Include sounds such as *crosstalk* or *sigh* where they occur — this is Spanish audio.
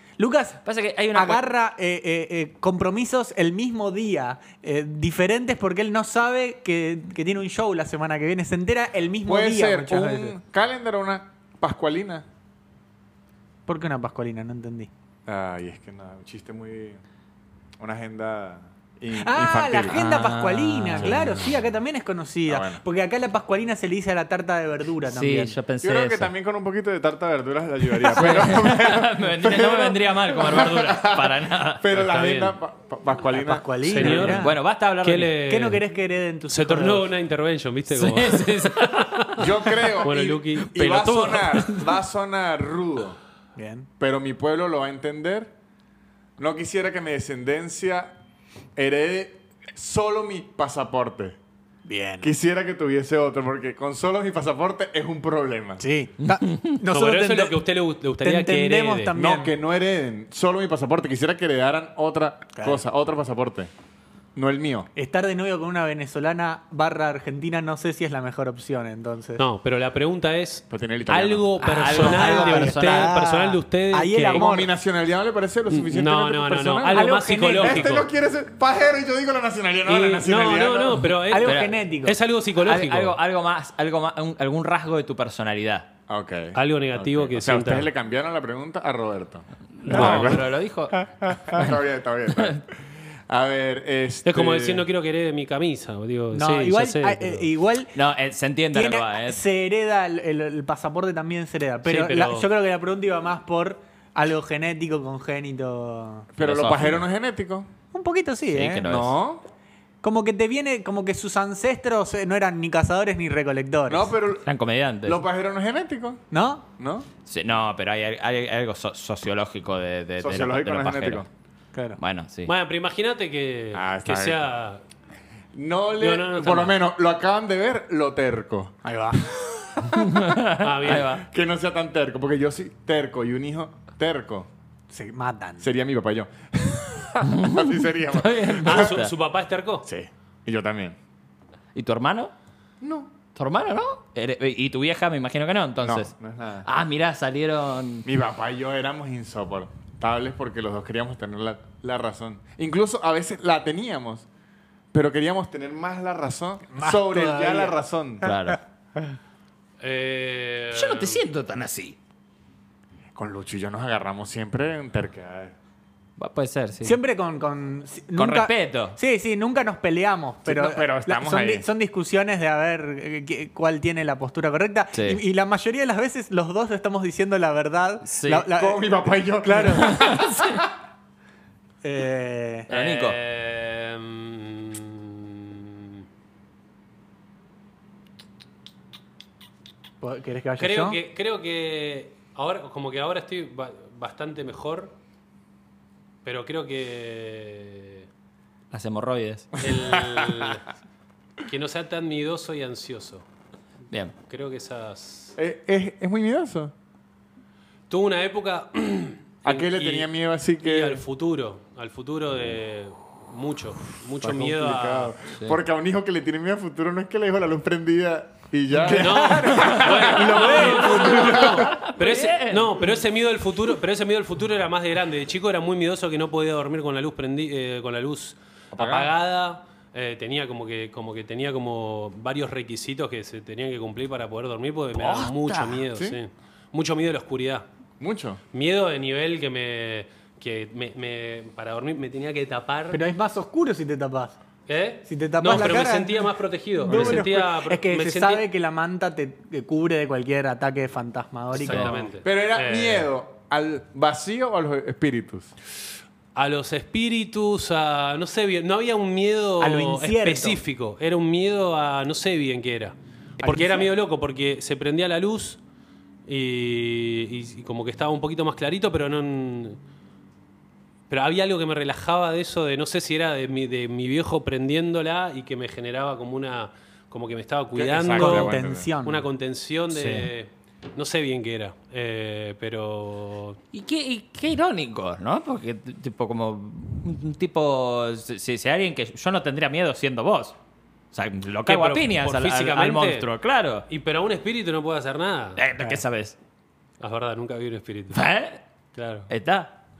Lucas, Oh. Pasa que hay una. agarra eh, eh, eh, compromisos el mismo día, eh, diferentes porque él no sabe que, que tiene un show la semana que viene. Se entera el mismo Puede día ser muchas veces. un calendar o una pascualina. ¿Por qué una pascualina? No entendí. Ay, es que nada, un chiste muy... Una agenda in- Ah, infantil. la agenda Ah, pascualina, sí. claro, sí, acá también es conocida. Ah, bueno. Porque acá la pascualina se le dice a la tarta de verdura Sí, también. yo pensé. Yo creo que eso. también con un poquito de tarta de verduras le ayudaría. Pero, *laughs* Me vendría- no me vendría mal comer verduras. Para nada. pero la Está bien. agenda pa- pa- La pascualina... pascualina. Señor, mirá. Bueno, basta de hablar ¿Qué de le- ¿Qué no querés que hereden tus Se hijos tornó dos? una intervention, ¿viste? *laughs* Sí, Como... sí, sí. Yo creo. Bueno, y, Luqui, y va a pelotudo. sonar, va a sonar rudo, Bien. pero mi pueblo lo va a entender. No quisiera que mi descendencia herede solo mi pasaporte. Bien. Quisiera que tuviese otro, porque con solo mi pasaporte es un problema. Sí. *laughs* Ta- No, pero eso te es lo ente- que a usted le, gu- le gustaría que entendemos herede. también. No, que no hereden solo mi pasaporte. Quisiera que heredaran otra Claro. cosa, otro pasaporte. No el mío. Estar de novio con una venezolana barra argentina no sé si es la mejor opción entonces. No, pero la pregunta es Pero tiene Pues el italiano. algo Ah, algo- personal algo de personal. usted, personal de ustedes. Ahí el que- amor. Como mi nacionalidad me parece lo suficiente. Mm, No, no, no, no. Algo, Algo más genético. psicológico. Este no quiere ser pajero y yo digo la nacionalidad. No, la Y- no, nacionalidad no, no. no, pero es Algo pero- genético. Es algo psicológico. Al- Algo, algo más, algo más un- algún rasgo de tu personalidad. Ok. Algo negativo Ok. que o sea, sienta. ustedes le cambiaron la pregunta a Roberto. *laughs* No, pero lo dijo. está bien, está bien. está bien. A ver, este... Es como decir, no quiero que herede mi camisa. Digo, No, sí, ya igual, sé, ah, eh, pero- igual No, eh, se entiende tiene- lo que va, eh. se hereda, el, el- el pasaporte también se hereda. Pero, Sí, pero- la- yo creo que la pregunta iba más por algo genético, congénito. Pero lo Filosófico. pajero no es genético. Un poquito sí, Sí, ¿eh? que No No. Como que te viene, como que sus ancestros eh, no eran ni cazadores ni recolectores. No, pero eh. Eran comediantes. lo pajero no es genético. ¿No? ¿No? Sí, no, pero hay, hay- hay algo so- sociológico de, de- de, lo- Sociológico de lo no es pajero. genético. Claro. Bueno, sí. Bueno, pero imagínate que, Ah, está que bien. sea. No le... No, no, no, está por lo mal. menos, lo acaban de ver, lo terco. Ahí va. Ah, bien. Ahí va. Que no sea tan terco, porque yo sí terco y un hijo terco. Se matan. Sería mi papá y yo. *laughs* Así pues. seríamos. Ah, ¿su, su papá es terco? Sí. Y yo también. ¿Y tu hermano? No. ¿Tu hermano no? Ere- eh, ¿Y tu vieja? Me imagino que no, entonces. No, no es nada. Ah, mirá, salieron. Mi papá y yo éramos insoportables porque los dos queríamos tener la, la razón. Incluso a veces la teníamos, pero queríamos tener más la razón Más sobre ya todavía. la razón. Claro. Eh, Yo no te siento tan así. Con Lucho y yo nos agarramos siempre en terquedades. Bueno, Puede ser, sí. Siempre con, con, si- Con respeto. Sí, sí, nunca nos peleamos, pero, no, pero estamos son, ahí. di- son discusiones de a ver eh, qué- cuál tiene la postura correcta. Sí. Y, y la mayoría de las veces los dos estamos diciendo la verdad. Sí. La- la- eh, *laughs* Con mi papá y yo. *laughs* Claro. Eh, Pero Nico. eh, mm, ¿Querés que vaya creo, yo? que, creo que. Ahora, como que ahora estoy ba- bastante mejor. Pero creo que. Las hemorroides. el- *laughs* que no sea tan miedoso y ansioso. Bien. Creo que esas. Eh, es, es muy miedoso. Tuve una época. ¿A en- qué le y- tenía miedo así Y al que... futuro. Al futuro de. Mucho. Mucho Está miedo a. complicado. Porque a un hijo que le tiene miedo al futuro no es que le dijo la luz prendida y ya. *laughs* No, bueno, no, no, no. pero ese, no, pero ese miedo al futuro, pero ese miedo al futuro era más de grande. De chico era muy miedoso que no podía dormir con la luz prendi- eh, con la luz apagada. Apagada. Eh, tenía como que, como que tenía como varios requisitos que se tenían que cumplir para poder dormir porque me daba mucho miedo, ¿Sí? sí. Mucho miedo a la oscuridad. Mucho. Miedo de nivel que me. que me- me- para dormir me tenía que tapar. Pero es más oscuro si te tapás. ¿Eh? Si te tapas no, la pero cara- me sentía más protegido. Doble me sentía, oscuro. es que me se sentía- sabe que la manta te, te cubre de cualquier ataque fantasmagórico. Exactamente. Pero era Eh, miedo al vacío o a los espíritus. A los espíritus, a. No sé bien. No había un miedo A lo incierto. específico. Era un miedo a. No sé bien qué era. Porque era medio loco, porque se prendía la luz y, y- y como que estaba un poquito más clarito, pero no. Pero había algo que me relajaba de eso, de no sé si era de mi, de mi viejo prendiéndola y que me generaba como una. como que me estaba cuidando. Exacto, bueno. Contención. Una contención de. No sé bien qué era, eh, pero. Y qué, y qué irónico, ¿no? Porque, t- tipo, como un un tipo, si, si- si alguien que yo no tendría miedo siendo vos. O sea, lo cago a pero piñas por al, al- al físicamente? monstruo, claro. Y pero un espíritu no puede hacer nada. Eh, ¿Qué sabes? Es verdad, nunca vi un espíritu. ¿Eh? Claro. Ahí Está.